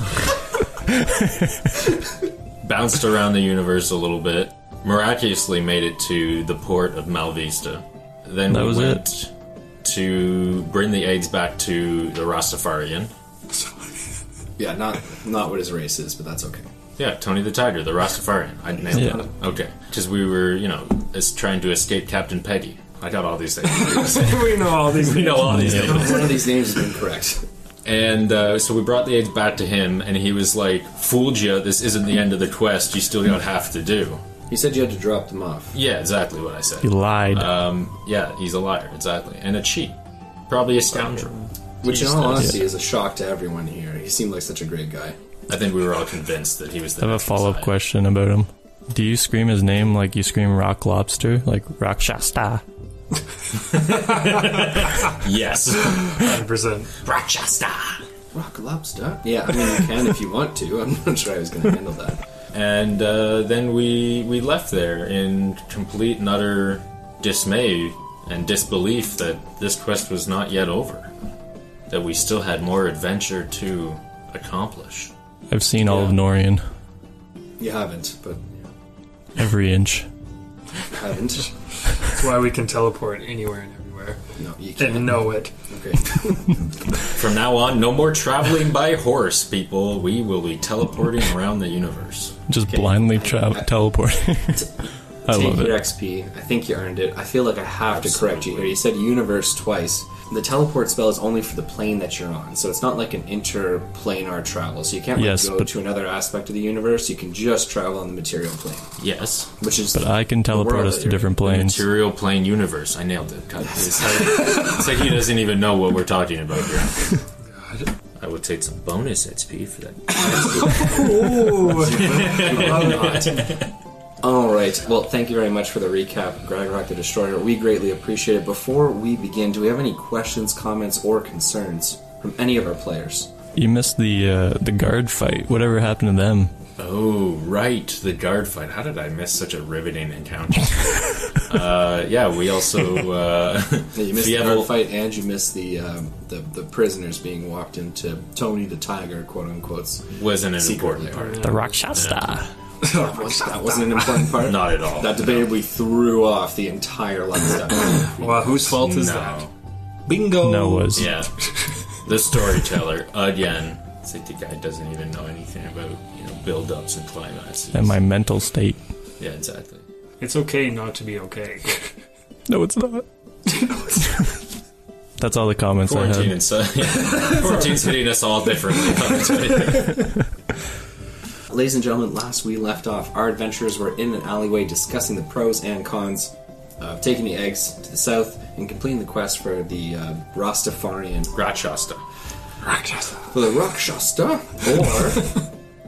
Bounced around the universe a little bit. Miraculously made it to the port of Malvista. Then That we was went to bring the eggs back to the Rastafarian. Yeah, not not what his race is, but that's okay. Yeah, Tony the Tiger, the Rastafarian. I nailed Yeah. it. Okay, because we were, you know, is trying to escape Captain Peggy. I got all these things. we know all these. we know all these things. One of these names is incorrect. And uh, so we brought the eggs back to him, and he was like, "Fooled you. This isn't the end of the quest. You still got half to do." You said you had to drop them off. Yeah, exactly what I said. Um, You lied. Uh, Yeah, he's a liar, exactly, and a cheat, probably a scoundrel. Which, in all honesty, is a shock to everyone here. He seemed like such a great guy. I think we were all convinced that he was. The I have a next follow up Messiah. question about him. Do you scream his name like you scream Rock Lobster? Like Rock Shasta? Yes, Hundred percent. Rochester. Rock lobster? Yeah, I mean, you can if you want to. I'm not sure I was going to handle that. And uh, then we we left there in complete and utter dismay and disbelief that this quest was not yet over, that we still had more adventure to accomplish. I've seen all of Norian, You haven't, but every inch. you haven't. That's why we can teleport anywhere and everywhere No, you can't. and know it. Okay. From now on, no more traveling by horse, people. We will be teleporting around the universe. Just blindly tra- teleporting. I Take love your it. XP. I think you earned it. I feel like I have to correct you here. You said universe twice. the teleport spell is only for the plane that you're on, so it's not like an interplanar travel. So you can't like, Yes, go but- to another aspect of the universe. You can just travel on the material plane, Yes. which is But I can teleport world us that to you're different The planes. Material plane universe. I nailed it. God, it's, like, it's like he doesn't even know what we're talking about here. I would take some bonus XP for that. All right. Well, thank you very much for the recap, Gragrock the Destroyer. We greatly appreciate it. Before we begin, do we have any questions, comments, or concerns from any of our players? You missed the uh, the guard fight. Whatever happened to them? Oh, right. The guard fight. How did I miss such a riveting encounter? uh, yeah, we also. Uh, Yeah, You missed Fievel- the guard fight, and you missed the, um, the the prisoners being walked into Tony the Tiger, quote unquote. wasn't an Secretly. important part. The Rakshasta. That wasn't an important part. Not at all. That debatably threw off the entire lifestyle. Wow, whose fault is No. that? Bingo. No was. Yeah. the storyteller again. It's like the guy doesn't even know anything about you know build ups and climaxes. And my mental state. yeah, exactly. It's okay not to be okay. No, it's not. That's all the comments I Quarantine had. and so yeah. quarantine's hitting us all differently. Ladies and gentlemen, last we left off, our adventurers were in an alleyway discussing the pros and cons of taking the eggs to the south and completing the quest for the uh, Rastafarian, Gratchasta. for the Rakshasta, or